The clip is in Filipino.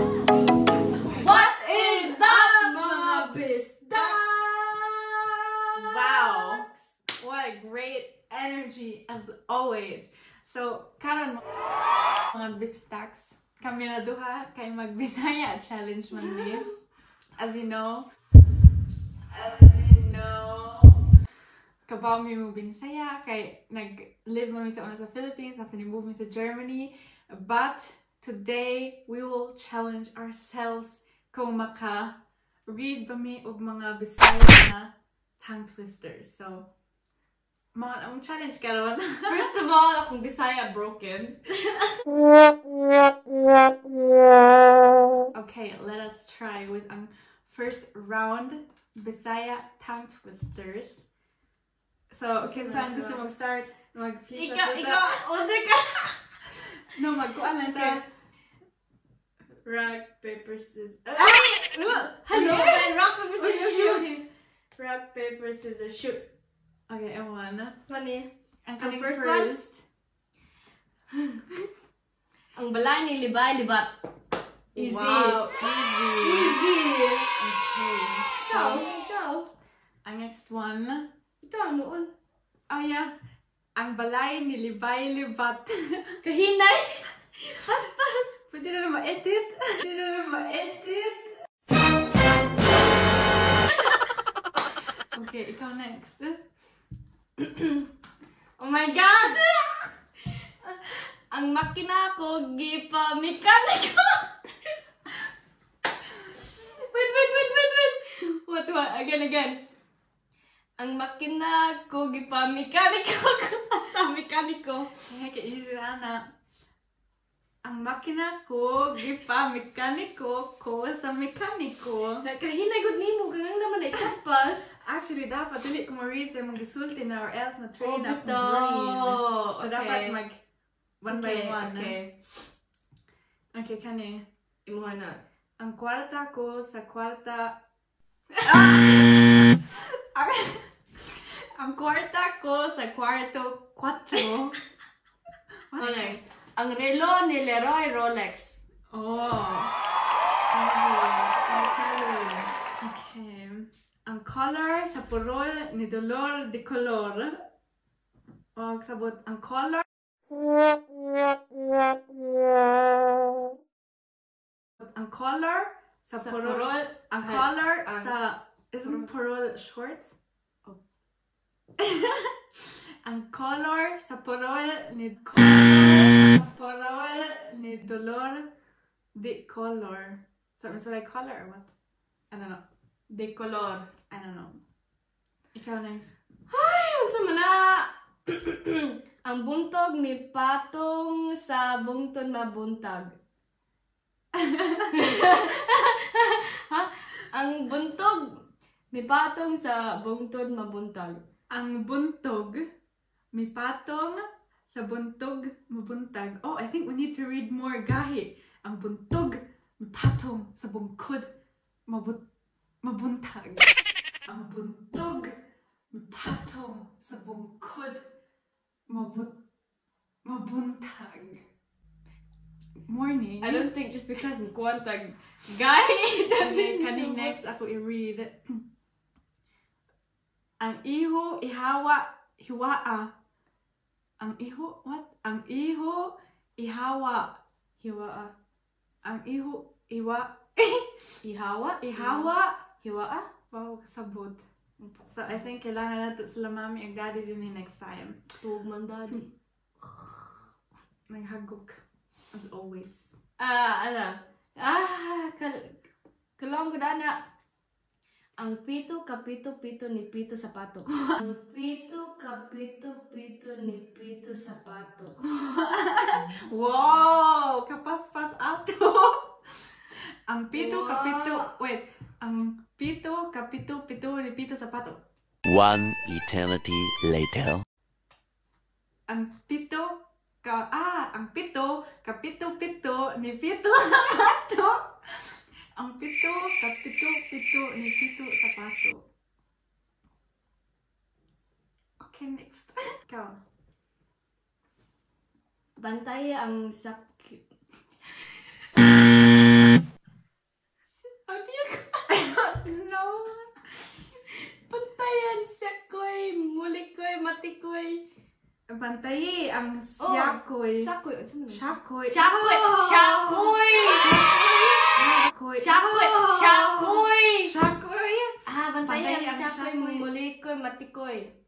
always. So, karon mga bistax, kami na duha kay magbisaya challenge man ni. As you know, as you know, kabaw mi mo binisaya kay nag-live mo sa una sa Philippines after ni move mi sa Germany. But today we will challenge ourselves kung maka read ba mi og mga bisaya na tongue twisters. So, mga ang challenge karon. First of all, akong Bisaya broken. Okay, let us try with ang first round Bisaya tongue twisters. So, okay, saan gusto mag-start? mag Ikaw, ikaw, order ka! No, magkuan lang ta. Rock, paper, scissors. Ay! Hello, man! Rock, paper, scissors, shoot! Rock, paper, scissors, shoot. Okay, ewan. Funny. Ang Ang kaning first first. Ang balay ni Libay, libat. Easy. Wow, easy. Easy. Okay. So, ikaw. ang next one. Ikaw, noon. Oh yeah. Ang balay ni Libay Libat. Kahinay. Paspas. Pwede na na ma-edit. Pwede na na ma-edit. okay, ikaw next. Oh my God! Ang makina ko, gipa mekaniko. wait, wait, wait, wait, wait. What, what? Again, again. Ang makina ko, gipa mekaniko ko sa mekaniko. Kaya ka-easy na na. Ang makina ko, gipa mekaniko ko sa mekaniko. Nakahinay gud nimo ganang naman ay paspas. Actually, dapat dili ko ma-read sa mga gisulti na or else na-train Oh, na akong bitaw. brain. So, Okay. dapat mag one by okay, one. Okay. Okay, kani. Imuha na. Ang kwarta ko sa kwarta... ang kwarta ko sa kwarto 4. Okay. Ang relo ni Leroy Rolex. Oh. Okay. Okay. Ang color sa purol ni Dolor de Color. O, sabot, ang color ang color sa, Sa purol, purol, ang color ang- sa isn't purol shorts? Oh. ang color sa purol ni color sa purol ni Dolor de Color. So, is it like color or what? I don't know. De color. I don't know. Ikaw next. Ay, unsa man na? Ang buntog ni patong sa bungton mabuntag. ha? Ang buntog ni patong sa bungton mabuntag. Ang buntog, may patong sa buntog mabuntag. Oh, I think we need to read more gahi. Ang buntog, patong sa bungkod mabut mabuntag. Ang buntog, patong sa bungkod mabut mabuntag. Morning. I don't think just because ng kwantag guy doesn't know. next ako i-read. Ang iho ihawa hiwaa. Ang iho what? Ang iho ihawa. Hiwa ah. Ang iho iwa Ihawa? ihawa. Hiwa ah? Wow, kasabot. So I think kailangan nato sila mami and daddy din ni next time. Tuog man daddy. Naghagok. As always. Ah, ano? Ah, kal kalong ko na. Ang pito kapito pito ni pito sapato. Ang pito kapito pito ni pito sapato. Wow! Kapaspas ato! ang pito Wow. kapito, wait, ang pito kapito pito ni pito sapato. One eternity later. ang pito ka ah ang pito kapito pito ni pito sapato ang pito kapito pito ni pito sapato. Okay next. Ikaw. Bantay ang sakit. How do you no Bantayan sa koy, muli koy, mati koy. Bantayi ang Oh, siyakoy. Sakoy. Ano ba? Siyakoy. Shakoy! Oh! Shakoy! Siyakoy. Shakoy! Oh! Shakoy! Siyakoy. Ah, bantay Bantay ang ang shakoy, shakoy. mulikoy, matikoy.